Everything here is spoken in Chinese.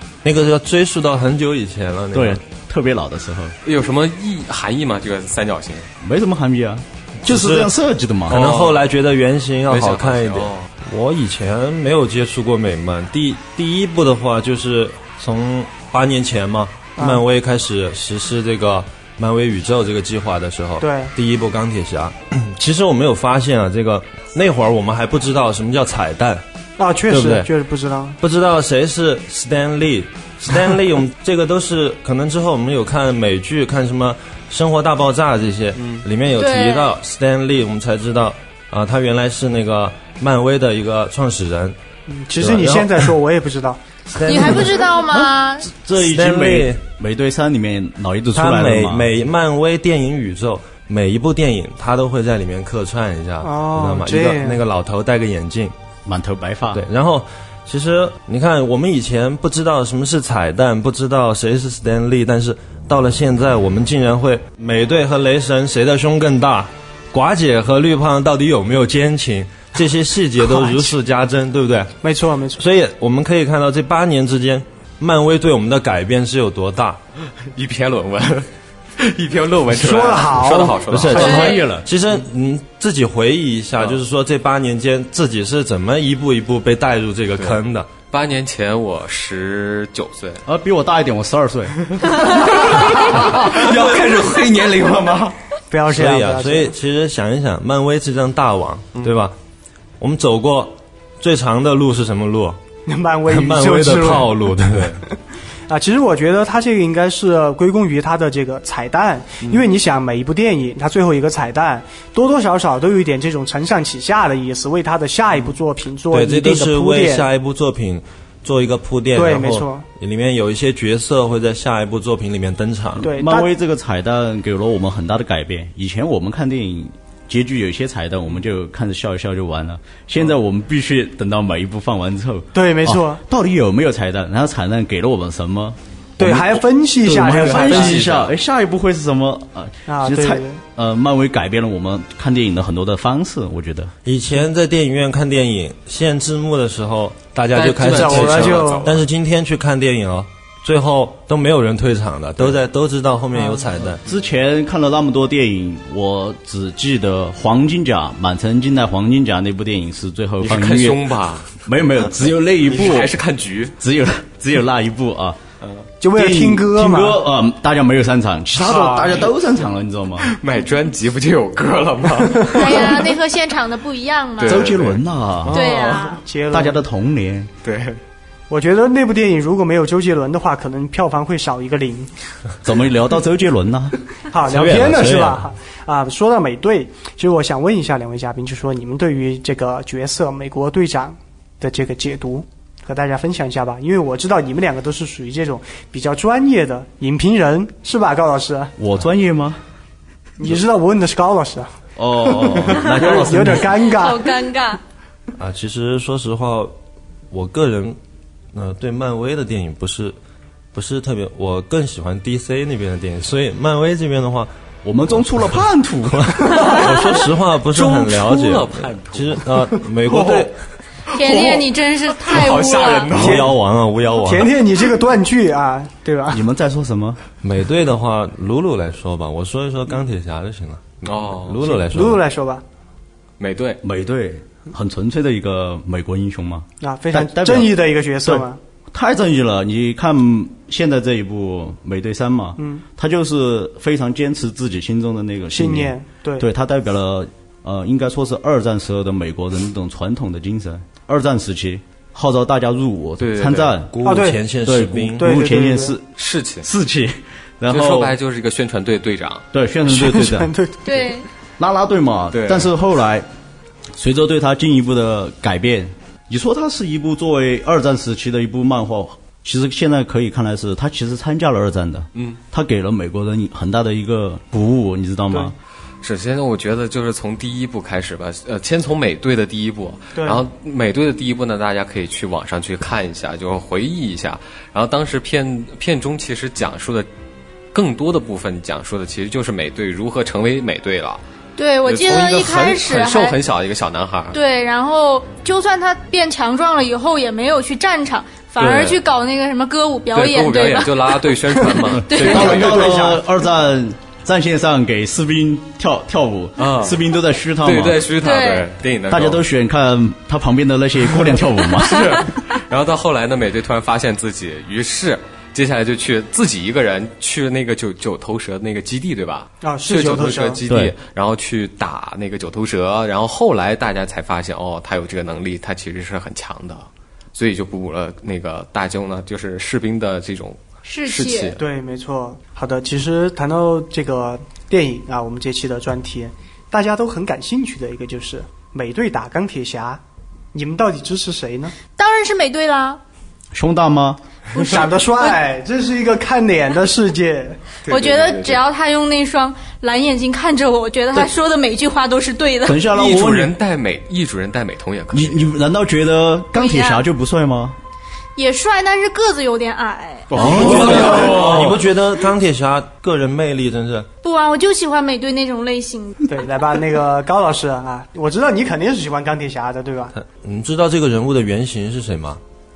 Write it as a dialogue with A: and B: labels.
A: 那个要追溯到很久以前了，那个
B: 对，，特别老的时候，
C: 有什么意含义吗？这个三角形
B: 没什么含义啊，就是这样设计的嘛哦
A: 可。能后来觉得哦原型要好看一
C: 没
A: 点
C: 想到哦。
A: 我以前没有接触过美漫，第第一部的话就是从八年前嘛，
D: 啊
A: 漫威开始实施这个漫威宇宙这个计划的时候，
D: 对
A: 第一部钢铁侠。 其实我没有发现啊，这个那会儿我们还不知道什么叫彩蛋，
D: 啊，确
A: 对不
D: 实
A: 对
D: 确实不知道，
A: 不知道谁是 Stan Lee，Stan Lee，我们这个都是可能之后我们有看美剧，看什么《生活大爆炸》这些，里面有提到 Stan Lee，我们才知道啊、他原来是那个漫威的一个创始人。
D: 嗯其实你现在说我也不知道，
C: 哎
A: Stan
E: 你还不知道
C: 啊
E: 吗？
B: 这已经美
A: Stanley
B: 美队三里面老一直出
A: 他
B: 来了
A: 每
B: 嘛。
A: 每漫威电影宇宙每一部电影，他都会在里面客串一下，
D: 哦
A: 你知道吗？
D: 这
A: 一个
D: 样
A: 那个老头戴个眼镜，
B: 满头白发，
A: 对，，然后。其实你看，我们以前不知道什么是彩蛋，不知道谁是 Stan Lee，但是到了现在，我们竟然会美队和雷神谁的胸更大，寡姐和绿胖到底有没有奸情，这些细节都如数家珍，对不对？
D: 没错没错，
A: 所以我们可以看到，这八年之间，漫威对我们的改变是有多大。
C: 一篇论文， 一篇论文出来
D: 说得好
C: 说得好，说
A: 不
C: 得好。
A: 是其实
E: 穿越
B: 了
A: 其实嗯，自己回忆一下，就是说这八年间自己是怎么一步一步被带入这个坑的。
C: 八年前我十九岁，
B: 啊，比我大一点，我十二 岁，
C: 要开始黑年龄了吗？
D: 不要这样，嗯
A: 所以
D: 不
A: 啊，
D: 要
A: 所
D: 这
A: 以
D: 样。
A: 其实想一想，漫威这张大网，对吧？我们走过最长的路是什么路？
D: 漫威
A: 漫
D: 宇宙
A: 威
D: 之
A: 的
D: 路
A: 套 路，对不对？
D: 啊，其实我觉得它这个应该是归功于它的这个彩蛋，
A: 嗯
D: 因为你想每一部电影它最后一个彩蛋多多少少都有一点这种承上启下的意思，为它的下一部作品做
A: 对，
D: 一
A: 这都
D: 定的
A: 是
D: 铺
A: 为
D: 垫。
A: 下一部作品做一个铺垫。
D: 对
A: 然后
D: 没错
A: 里面有一些角色会在下一部作品里面登场。
D: 对，
B: 漫
D: 但
B: 威这个彩蛋给了我们很大的改变。以前我们看电影，结局有一些彩蛋，我们就看着笑一笑就完了。现在我们必须等到每一部放完之后，
D: 对没错
A: 哦
B: 啊到底有没有彩蛋？然后彩蛋给了我们什么？
D: 对，还要分析一下这个
B: 对我
D: 彩
B: 们
D: 蛋，
B: 分析一下，哎，下一步会是什么？呃
D: 啊
B: 其实
D: 对
B: 蔡
D: 对
B: 呃，漫威改变了我们看电影的很多的方式，我觉得。
A: 以前在电影院看电影，限字幕的时候，大家就开始
D: 基本上
A: 退
D: 我
A: 场
D: 们就
A: 了但是今天去看电影哦，最后都没有人退场的，都在都知道后面有彩蛋。
B: 之前看了那么多电影，我只记得《黄金甲》《满城尽带黄金甲》那部电影是最后
C: 你是
B: 放
C: 看
B: 音乐，
C: 胸吧？
B: 没有没有，只有那一
C: 你
B: 部
C: 是，还是看局？
B: 只有只有那一部啊。
D: 就为了
B: 电影
D: 听歌嘛。
B: 听歌啊、呃大家没有散场，其他的
D: 啊
B: 大家都散场了，你知道吗？
C: 买专辑不就有歌了 吗？
E: 哎呀，那和现场的不一样嘛。
C: 对
B: 周杰伦呐、啊，
E: 对呀，
D: 杰伦
B: 大家的童年。
C: 对，
D: 我觉得那部电影如果没有周杰伦的话，可能票房会少一个零。
B: 怎么聊到周杰伦呢？
D: 好，聊
A: 扯远
D: 偏
A: 了
D: 了
A: 扯
D: 是
A: 远
D: 吧
A: 了？
D: 啊，说到美队，其实我想问一下两位嘉宾，就说你们对于这个角色美国队长的这个解读，和大家分享一下吧。因为我知道你们两个都是属于这种比较专业的影评人，是吧，高老师？
B: 我专业吗？
D: 你知道我问的是高老师，啊，
B: 哦， 那 高老师
D: 有点
C: 哦
D: 尴
E: 好
D: 尬。
E: 尴尬。
A: 啊，其实说实话，我个人呃对漫威的电影不是不是特别，我更喜欢 DC 那边的电影，所以漫威这边的话，
B: 我们中出了叛徒。
A: 我说实话不是很了解
C: 中出了叛。徒
A: 其实呃，美国队
E: 甜甜，你真是太污
C: 好吓人
E: 了。
C: 哦！
A: 巫妖王啊，巫妖王，
D: 甜甜，你这个断句啊，对吧？
B: 你们在说什么？
A: 美队的话，鲁鲁来说吧，我说一说钢铁侠就行了。
C: 哦，
A: 鲁鲁来说，
D: 露露来说吧，
C: 美队
B: 美队很纯粹的一个美国英雄吗？
D: 啊，非常
B: 代代表
D: 正义的一个角色
B: 对
D: 嘛。
B: 太正义了！你看现在这一部《美队三》嘛，嗯，他就是非常坚持自己心中的那个
D: 信
B: 念
D: 念，，对
B: 对他代表了呃，应该说是二战时候的美国人那种传统的精神。二战时期号召大家入伍
C: 对对对
B: 参战，
A: 鼓
D: 啊
A: 舞
D: 对
A: 前线
B: 对
A: 士兵，哦
D: 对
B: 鼓舞前线士
C: 士气，
B: 士气，然
C: 就说
B: 后
C: 白了就是一个宣传队队长。
B: 对宣传队队长
D: 全 对
E: 对，
B: 拉拉队嘛，
C: 对
B: 但是后来，随着对他进一步的改变，你说它是一部作为二战时期的一部漫画，其实现在可以看来是他其实参加了二战的，嗯，他给了美国人很大的一个鼓舞，你知道吗？
C: 首先，我觉得就是从第一部开始吧，呃，先从美队的第一部，
D: 对
C: 然后美队的第一部呢，大家可以去网上去看一下，就是回忆一下。然后当时片片中其实讲述的更多的部分，讲述的其实就是美队如何成为美队了。
E: 对我记得
C: 从一个
E: 开始
C: 很很瘦
E: 还
C: 很小的一个小男孩儿，
E: 对，然后就算他变强壮了以后，也没有去战场，反而
C: 对
E: 去搞那个什么歌舞表
C: 对，歌
E: 演，
C: 舞表演
E: 吧？
C: 就啦啦队宣传嘛，
E: 对
C: 对，
B: 到
C: 当
B: 了
C: 然
B: 到了二战战线上给士兵跳跳舞，
C: 啊
B: 士兵都在虚他嘛，
C: 对对，虚塔
E: 对
C: 对电影的时
B: 大
C: 候
B: 家都选看他旁边的那些姑娘跳舞 嘛，
C: 然后到后来呢，美队突然发现自己，于是接下来就去自己一个人去那个九九头蛇那个基地，对吧？
D: 啊是
C: 去
D: 九
C: 九
D: 头
C: 头
D: 蛇
C: 蛇基地
B: 对，
C: 然后去打那个九头蛇，然后后来大家才发现，哦，他有这个能力，他其实是很强的，所以就鼓舞了那个大军呢，就是士兵的这种
E: 士
C: 士
E: 气
C: 气。
D: 对，没错。好的，其实谈到这个电影啊，我们这期的专题，大家都很感兴趣的一个就是美队打钢铁侠，你们到底支持谁呢？
E: 当然是美队啦。
B: 胸大吗？
D: 长得帅，这是一个看脸的世界。
C: 对
E: 我觉得
C: 对对
E: 只要他用那双蓝眼睛看着我，我觉得他说的每句话都是对的。
B: 等一下让
C: 易
B: 我
C: 主
B: 问
C: 人
B: 你，
C: 戴美，易主人戴美瞳也可
B: 你
C: 以。
B: 你难道觉得钢铁
E: 不一
B: 侠
E: 样
B: 就不帅吗？
E: 也帅，但是个子有点矮。
A: 哦，你不觉得钢铁侠个人魅力真是？
E: 不啊，我就喜欢美队那种类型的。
D: 对，来吧，那个高老师啊，我知道你肯定是喜欢钢铁侠的，对吧？
A: 你知道这个人物的原型是谁吗？